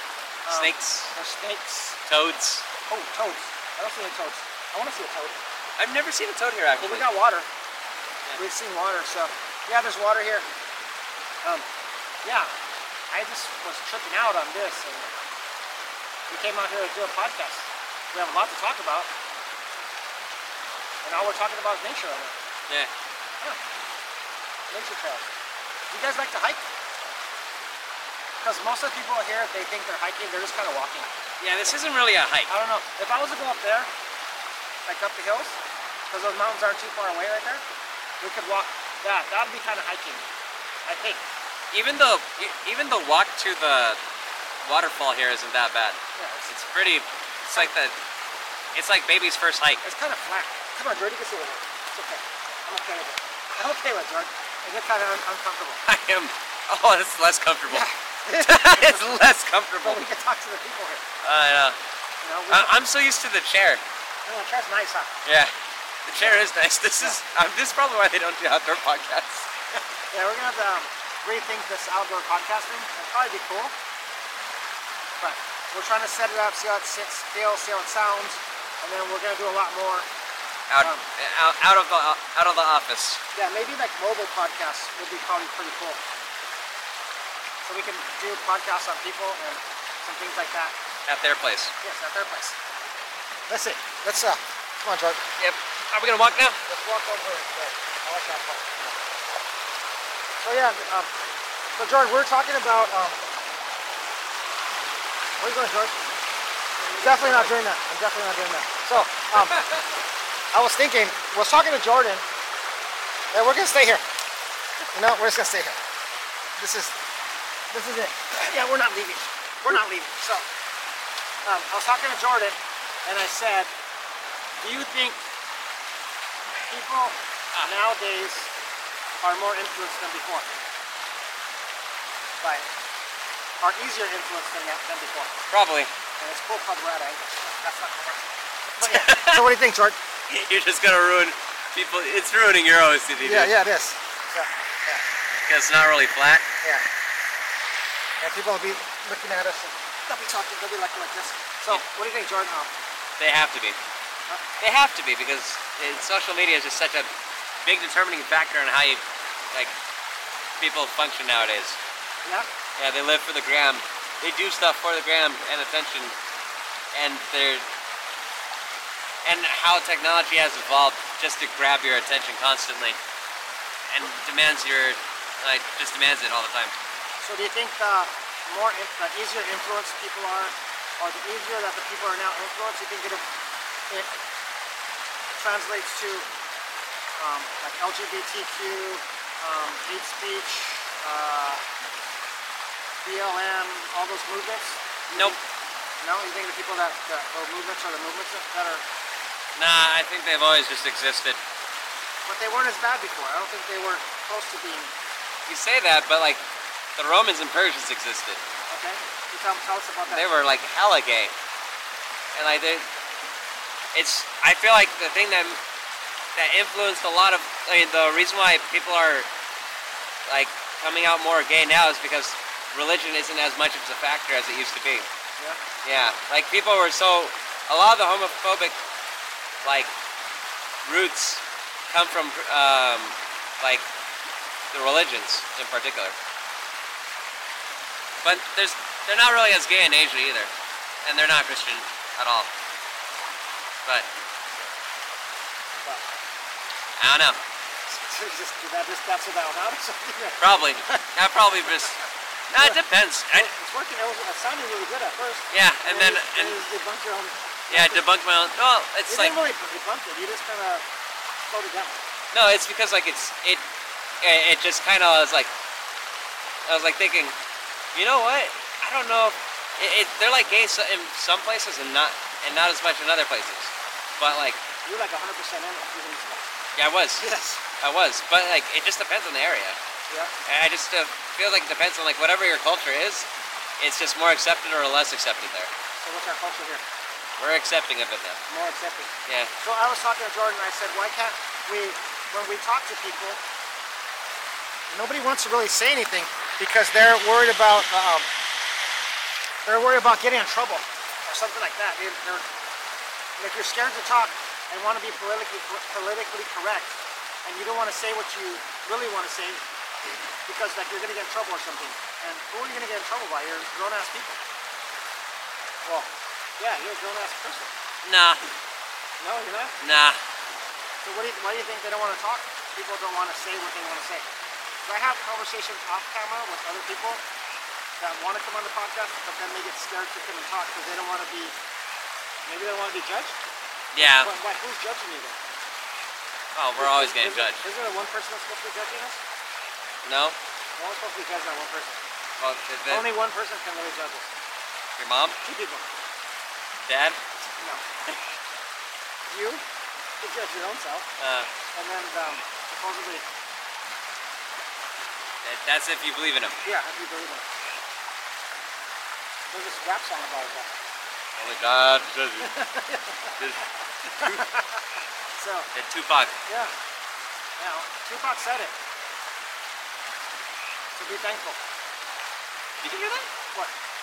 um, Snakes, there's snakes. toads. Oh, toads. I don't see any toads. I want to see a toad. I've never seen a toad Well, here actually. we got water. We've seen water, so yeah, there's water here. Um, yeah, I just was tripping out on this, and we came out here to do a podcast. We have a lot to talk about, and all we're talking about is nature right now. Yeah. Nature trails. You guys like to hike? Because most of the people here, they think they're hiking. They're just kind of walking. Yeah, this isn't really a hike. I don't know. If I was to go up there, like up the hills, because those mountains aren't too far away right there, we could walk that. That would be kind of hiking, I think. Even the even the walk to the waterfall here isn't that bad. Yeah, it's, It's pretty. It's like the. It's like baby's first hike. it's kind of flat. Come on, Jordan, you can sit with it. It's okay. I'm okay with it. I'm okay with it, Jordan. I get kind of un- uncomfortable. I am. Oh, it's less comfortable. it's less comfortable. but we can talk to the people here. I know. Uh. You know, we, I, I'm so used to the chair. oh, the chair's nice, huh? Yeah. The chair is nice. This is. Um, this is probably why they don't do outdoor podcasts. Yeah, we're gonna have to um, rethink this outdoor podcasting. It'll probably be cool, but we're trying to set it up, see how it sits, feels, see how it sounds, and then we're gonna do a lot more Out, Um. out, out of the out of the office. Yeah, maybe like mobile podcasts would be probably pretty cool. So we can do podcasts on people and some things like that. At their place. Yes, at their place. Let's see. Let's uh, come on, George. Yep. Are we gonna walk now? Let's walk over there. I like that part. So yeah, um, so George, we're talking about. Um, where are you going, George? Definitely not doing that. I'm definitely not doing that. So um, I was thinking, I was talking to Jordan. Hey, we're gonna stay here. You know, we're just gonna stay here. This is, this is it. Yeah, we're not leaving. We're not leaving. So um, I was talking to Jordan, and I said, "Do you think people nowadays are more influenced than before. Like, are easier influenced than, than before. Probably. And it's cool called red eye. That's not correct. But yeah. so what do you think, George? You're just gonna ruin people. It's ruining your OCD. dude. yeah, it is. Yeah, yeah, 'Cause it's not really flat. yeah. And people will be looking at us and they'll be talking, they'll be looking like this. So, Yeah. what do you think, Jordan? Um, They have to be. They have to be because uh, social media is just such a big determining factor in how you like people function nowadays. yeah? Yeah, they live for the gram. They do stuff for the gram and attention, and they're and how technology has evolved just to grab your attention constantly, and demands your like just demands it all the time. So do you think the more, in, the easier influenced people are, or the easier that the people are now influenced, you think it, it translates to um, like LGBTQ, um, hate speech, uh, BLM, all those movements? Nope. No, you think the people that, that those movements are the movements that- that are, Nah, I think they've always just existed. but they weren't as bad before. I don't think they were close to being, You say that, but like the Romans and Persians existed. okay? You tell, tell us about that. They were like hella gay, and like they, it's. I feel like the thing that that influenced a lot of. I mean, the reason why people are like coming out more gay now is because religion isn't as much of a factor as it used to be. Yeah. Yeah, like people were so. A lot of the homophobic, like, roots come from, um, like, the religions in particular. But there's, they're not really as gay in Asia either, and they're not Christian at all. But I don't know. should just did that just cancel that one out or something? Probably. That probably just. No, it depends. I, it's working. It, was, it sounded really good at first. yeah, and then you- and you debunked your own. yeah, debunk my own. Well, You it's like didn't really debunk it. You just kind of slowed it down. no, it's because like it's it it, it just kind of was like I was like thinking, you know what? I don't know. If, it, it they're like gay so- in some places and not and not as much in other places. But like You're like 100% in it. You didn't stop. yeah, I was Yes. I was. But like it just depends on the area. Yeah. I I just uh, feel like it depends on like whatever your culture is. It's just more accepted or less accepted there. So what's our culture here? We're accepting of it now. More accepting. Yeah. So I was talking to Jordan. I said, why can't we, when we talk to people, nobody wants to really say anything because they're worried about, um, they're worried about getting in trouble or something like that. They- they're- and if you're scared to talk and want to be politically politically correct, and you don't want to say what you really want to say because like you're going to get in trouble or something, and who are you going to get in trouble by? You're grown ass people. Well, yeah, you're a grown ass person. Nah, No, you're not. nah. So what do you, why do you think they don't want to talk? People don't want to say what they want to say. So I have conversations off camera with other people that want to come on the podcast, but then they get scared to come and talk because they don't want to be, maybe they don't want to be judged. Yeah. But, but who's judging you then? Oh, we're always getting Is- is- judged. Isn't there one person that's supposed to be judging us? No? No one's supposed to be judged by one person. Well, is it Only one person can really judge us. your mom? Two people. Dad? No. you can judge your own self, Uh, and then um, supposedly, that- that's if you believe in him. yeah, if you believe in it. There's this rap song about that. Only Oh God judges. So, The Tupac. yeah. Now, Tupac said it. So be thankful. Did you hear that? What?